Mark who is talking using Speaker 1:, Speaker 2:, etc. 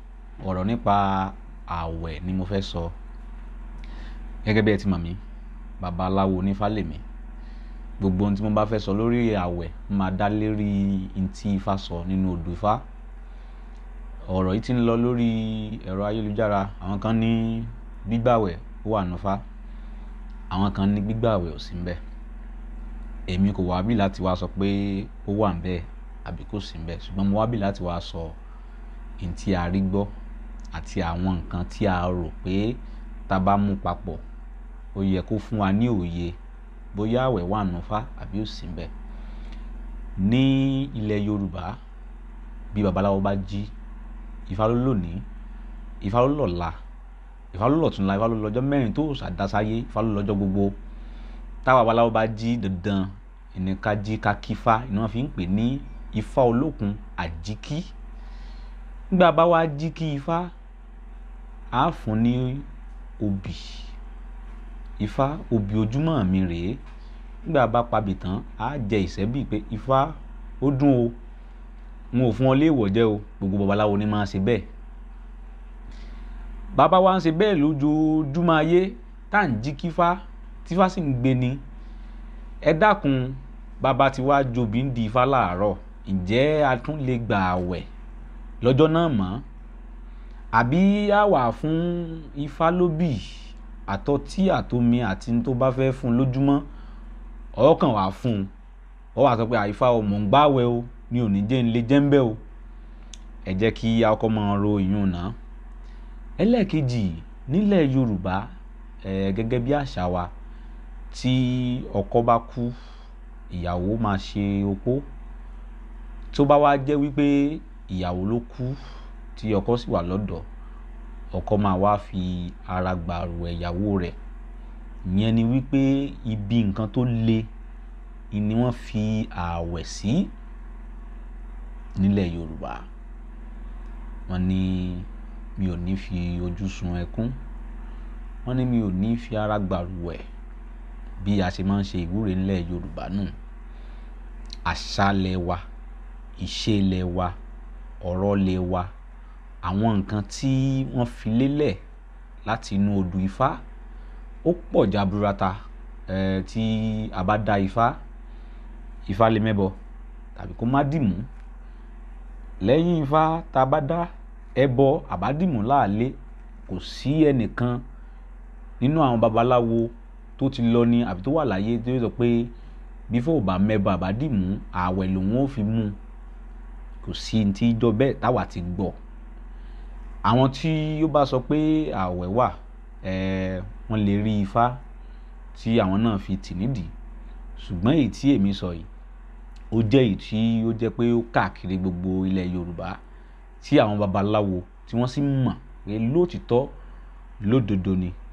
Speaker 1: ọ̀rọ̀ nípa ààwẹ̀ ni mo fẹ́ sọ. Gẹ́gẹ́ bí ẹ ti mọ̀ mí, babaláwo onífá lè mi. Gbogbo ohun tí mo bá fẹ́ sọ lórí ààwẹ̀ máa dá lérí ohun tí Ifá sọ nínú odù Ifá. Ọ̀rọ̀ yìí ti ń lọ lórí ẹ̀rọ ayélujára. Àwọn kan ní gbígbàwẹ̀ ó wà nínú Ifá, àwọn kan ní gbígbàwẹ̀ ò sí níbẹ̀. Èmi kò wá bí láti wá sọ pé ó wà níbẹ̀ àbí kò sí níbẹ̀, ṣùgbọ́n mo wá bí láti wá sọ ohun tí a rí gbọ́ àti àwọn nǹkan tí a rò pé tí a bá mú papọ̀, ó yẹ kó fún wa ní òye bóyá ààwẹ̀ wà nínú Ifá àbí ò sí níbẹ̀. Ní ilẹ̀ Yorùbá, bí babaláwo bá jí, Ifá ló lónìí, Ifá ló lọ́la, Ifá ló mẹ́rin tó òòṣà dá sáyé, gbogbo. Tí babaláwo bá jí dandan, ìní ká jí ká fi ń pè ní Ifá olókun àjíkí. Nígbà bá wá jí kí Ifá, á fún ní obì. Ifá, obì ojúmọ́ mi rè é. Nígbà bá pabí tán, á jẹ ìṣẹ́bí pé Ifá ó dùn o, n ò fún ọ léèwọ̀ jẹ o. Gbogbo babaláwo ni máa ṣe bẹ́ẹ̀. Bàbá wa ń ṣe bẹ́ẹ̀ lójoojúmọ́ ayé tá ń jí kí Ifá, tí Ifá sì ń gbé ni. Ẹ dákun, bàbá tí wá jobi ń di Ifá láàárọ̀, ǹjẹ́ a tún lè gba ààwẹ̀ lọ́jọ́ náà mọ́? Àbí a wà fún Ifá lóbì àtọtí àtomi àti tó bá fẹ́ fún lójúmọ́, ó kàn wá fún un. Ó wá sọ pé Ifá o, mò ń gbàwẹ̀ o, ní le jẹ́ ń bẹ́ o. Ẹ jẹ́ kí a kọ́kọ́ máa ro ìyun náà. Ẹlẹ́ẹ̀kejì, nílẹ̀ Yorùbá, gẹ́gẹ́ bí àṣà wa, tí ọkọ bá kú, ìyàwó máa ṣe opó. Tó bá wá jẹ́ wípé ìyàwó ló kú tí ọkọ sì wà lọ́dọ̀, ọkọ máa wá fi ara gbà àrùn ìyàwó rẹ̀. Ìyẹn ni wípé ibi nǹkan tó le ni wọ́n fi ààwẹ̀ sí nílẹ̀ Yorùbá. Wọ́n ní mi ò ní fi ojú sun ẹkún. Wọ́n ní mi ò ní fi ara gbà àrùwẹ̀ bí a ṣe máa ń ṣe ìwúre nílẹ̀ Yorùbá nù. Àṣà wa, ìṣe wa, ọ̀rọ̀ ilẹ̀ wa, àwọn nǹkan tí wọ́n fi lélẹ̀ láti inú odù Ifá ó pọ̀ jaburata. Ẹ́ tí a bá da Ifá, Ifá lé mẹ́bọ̀ tàbí kó má dì mú. Lẹ́yìn Ifá tí a bá dá ẹbọ àbá dì mú láàlé, kò sí ẹnìkan nínú àwọn babaláwo tó ti lọ ní àbí tó wà láyé tí yóò sọ pé bí Ifá ò bá mẹ́bọ̀ àbá dì mú, ààwẹ̀ lòun ó fi mú. Kò sí ohun tí jọ́ bẹ́ẹ̀ táa wà ti gbọ́. Àwọn tí ó bá sọ pé ààwẹ̀ wà, wọ́n lè rí Ifá tí àwọn náà fi tì nídìí. Ṣùgbọ́n èyí tí èmi sọ yìí, ó jẹ́ èyí tí ó jẹ́ pé ó káàkiri gbogbo ilẹ̀ Yorùbá tí àwọn babaláwo tí wọ́n sì mọ̀ pé lóòtítọ́ lódodo ni.